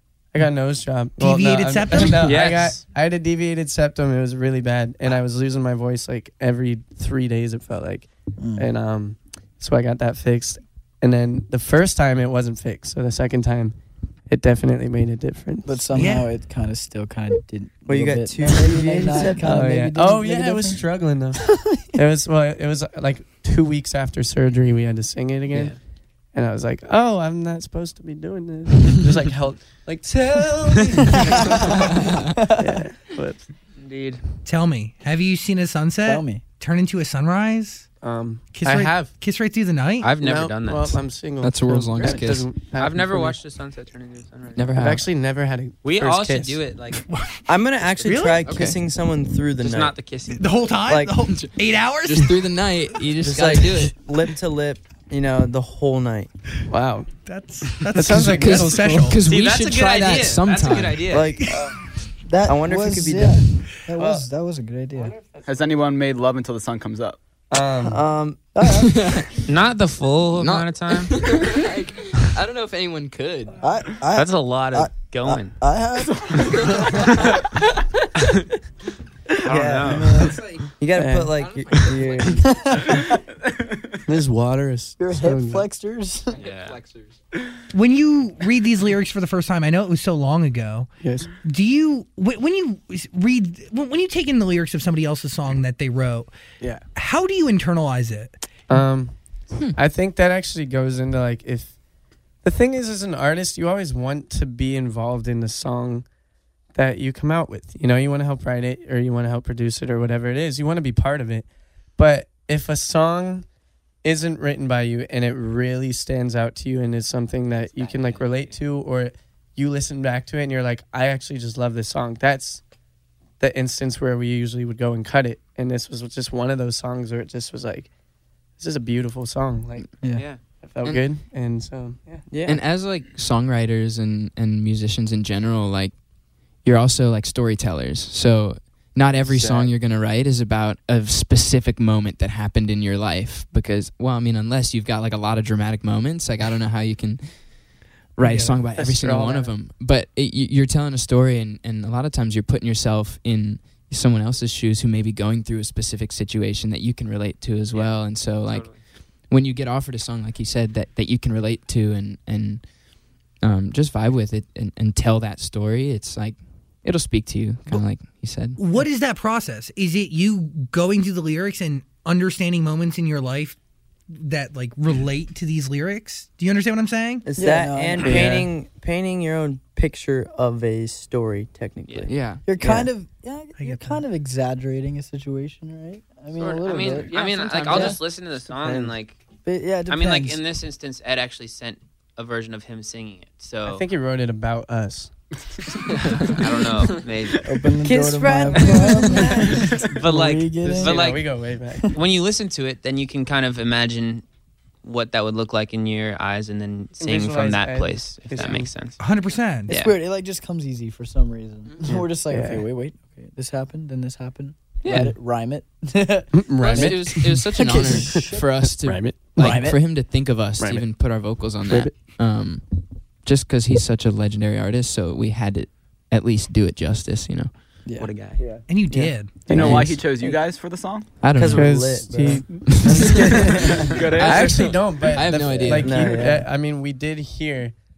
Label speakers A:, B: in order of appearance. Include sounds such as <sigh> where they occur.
A: I got a nose job.
B: Deviated
A: I'm-
B: septum?
A: <laughs> no, I
C: Yes.
A: got. I had a deviated septum. It was really bad, and I was losing my voice like every three days. It felt like,
D: Mm.
A: and um, so I got that fixed. And then the first time it wasn't fixed, so the second time, it definitely made a difference.
D: But somehow it kind of still kind of didn't.
E: Well, you
D: little
E: got
D: bit.
E: two
D: Maybe
E: reviews
A: <laughs>
D: not,
E: that-
D: kinda
A: Oh
D: maybe
A: yeah.
D: didn't
A: Oh
D: make a
A: yeah. I was
D: difference.
A: struggling
D: <laughs>
A: though. it was well. It was uh, like two weeks after surgery. We had to sing it again.
C: Yeah.
A: And I was like, "Oh, I'm not supposed to be doing
D: <laughs>
A: this." Just like help, <laughs> like
F: <laughs>
A: tell me. yeah, but,
C: Indeed.
B: Tell me, have you seen a sunset
D: Tell me.
B: turn into a sunrise?
A: um,
B: Kiss
A: I
B: right-
A: have.
B: Kiss right through the night.
C: I've never
A: No,
C: done that.
A: Well, I'm single.
F: That's the world's
A: so
F: longest
A: it
F: kiss.
A: doesn't happen
C: I've never
A: for me.
C: watched the sunset turn into the sunrise.
F: Never
A: I've
F: have.
A: actually never had a.
C: We
A: first
C: all should
A: kiss.
C: do it. Like,
E: I'm gonna actually
B: Really?
E: try
C: Okay.
E: kissing someone through the
C: just
E: night,
C: not the kissing.
B: the whole time,
E: Like-
B: the whole, eight hours.
F: just through the night. You just,
E: just
F: gotta
E: like
D: <laughs>
F: do it.
E: lip to lip. You know, the whole night.
A: Wow.
B: that's that's
A: That sounds like middle
B: special.
A: school.
F: Because
C: See,
F: we
C: that's
F: should
C: a good
F: try
C: idea.
F: that sometime.
C: That's a good idea. <laughs>
E: Like,
D: That
E: I wonder if it
D: was
E: could be
D: yeah,
E: done.
D: That was that was a good idea.
G: Has anyone made love until the sun comes up?
E: <laughs>
A: um,
E: um,
C: not the full
F: Not-
C: amount of time.
F: Like, I don't know if anyone could.
D: I I
C: That's a lot of
D: I-
C: going.
D: I
C: <laughs>
D: have
C: I, don't
E: yeah.
C: know.
D: <laughs>
E: you gotta
A: Yeah.
E: put like your, your
A: this water is.
D: your
A: so
D: hip
A: good.
D: flexors.
C: Yeah.
B: When you read these lyrics for the first time, I know it was so long ago.
A: Yes.
B: Do you wh- when you s- read when when you take in the lyrics of somebody else's song that they wrote?
A: Yeah.
B: How do you internalize it?
A: Um, I think that actually goes into like if the thing is, as an artist, you always want to be involved in the song that you come out with. You know, you want to help write it or you want to help produce it or whatever it is. You want to be part of it. But if a song isn't written by you and it really stands out to you and is something that you can like relate to or you listen back to it and you're like, I actually just love this song. That's the instance where we usually would go and cut it. And this was just one of those songs where it just was like, this is a beautiful song. Like,
C: Yeah.
A: it felt
F: And-
A: good. And so, yeah.
E: yeah.
F: And as like songwriters and and musicians in general, like you're also like storytellers. So not every
E: Sad.
F: song you're gonna write is about a specific moment that happened in your life because well, I mean, unless you've got like a lot of dramatic moments, like I don't know how you can write
A: Yeah,
F: a song about
A: that's
F: every single
A: true.
F: one of them. But it, you- you're telling a story, and and a lot of times you're putting yourself in someone else's shoes who may be going through a specific situation that you can relate to as well. And so like
C: Totally.
F: when you get offered a song like you said that, that you can relate to and and um, just vibe with it and, and tell that story it's like it'll speak to you, kind of like you said.
B: What is that process? Is it you going through the lyrics and understanding moments in your life that like relate to these lyrics? Do you understand what I'm saying?
E: It's
D: Yeah,
E: that
D: no, I
E: and
G: agree.
E: painting painting your own picture of a story technically.
F: Yeah,
D: You're kind
E: Yeah.
D: of yeah,
B: I
D: you're
B: get that.
D: kind of exaggerating a situation, right? I mean,
C: Sort
D: a
C: of-
D: little
C: I mean,
D: bit.
C: I mean, like
F: sometimes,
C: I'll
F: yeah.
C: just listen to the song and
E: Depends.
C: like,
D: But yeah, it
C: I
D: depends.
C: mean, like in this instance, Ed actually sent a version of him singing it. So
A: I think he wrote it about us.
C: <laughs> I don't know, maybe.
D: open the
E: Kiss
D: door to my
E: right
A: <laughs>
D: apartment.
C: But like,
D: We get
C: but
D: it.
A: You know,
C: like,
A: we go way back.
C: when you listen to it, then you can kind of imagine what that would look like in your eyes, and then sing from
A: visualize
C: that
A: Ed
C: place, if that
A: singing.
C: makes sense.
B: 100%.
C: Yeah.
D: It's weird. It like just comes easy for some reason. <laughs> We're just like,
A: Yeah.
D: okay, wait, wait, okay, this happened, then this happened.
F: Yeah.
D: Let it rhyme it. <laughs> yeah,
F: Plus, it was it was
A: <laughs>
F: such an honor for us to
A: Rhyme it.
F: like
D: Rhyme it.
F: for him to think of us
A: Rhyme
F: to
A: it.
F: even put our vocals on
A: Rhyme
F: that. Um, just because he's such a legendary artist, so we had to at least do it justice. You know,
D: yeah.
C: What a guy.
B: And you did.
G: You know why he
F: Thanks.
G: chose you guys for the song?
F: I don't
E: 'Cause
F: know.
E: we're-
A: Because
E: Lit,
A: he-
G: Good
A: I
G: answer.
A: actually don't, but
F: I have
A: the-
F: no idea.
A: Like,
E: No,
A: you,
E: yeah.
A: uh, I mean, we did hear,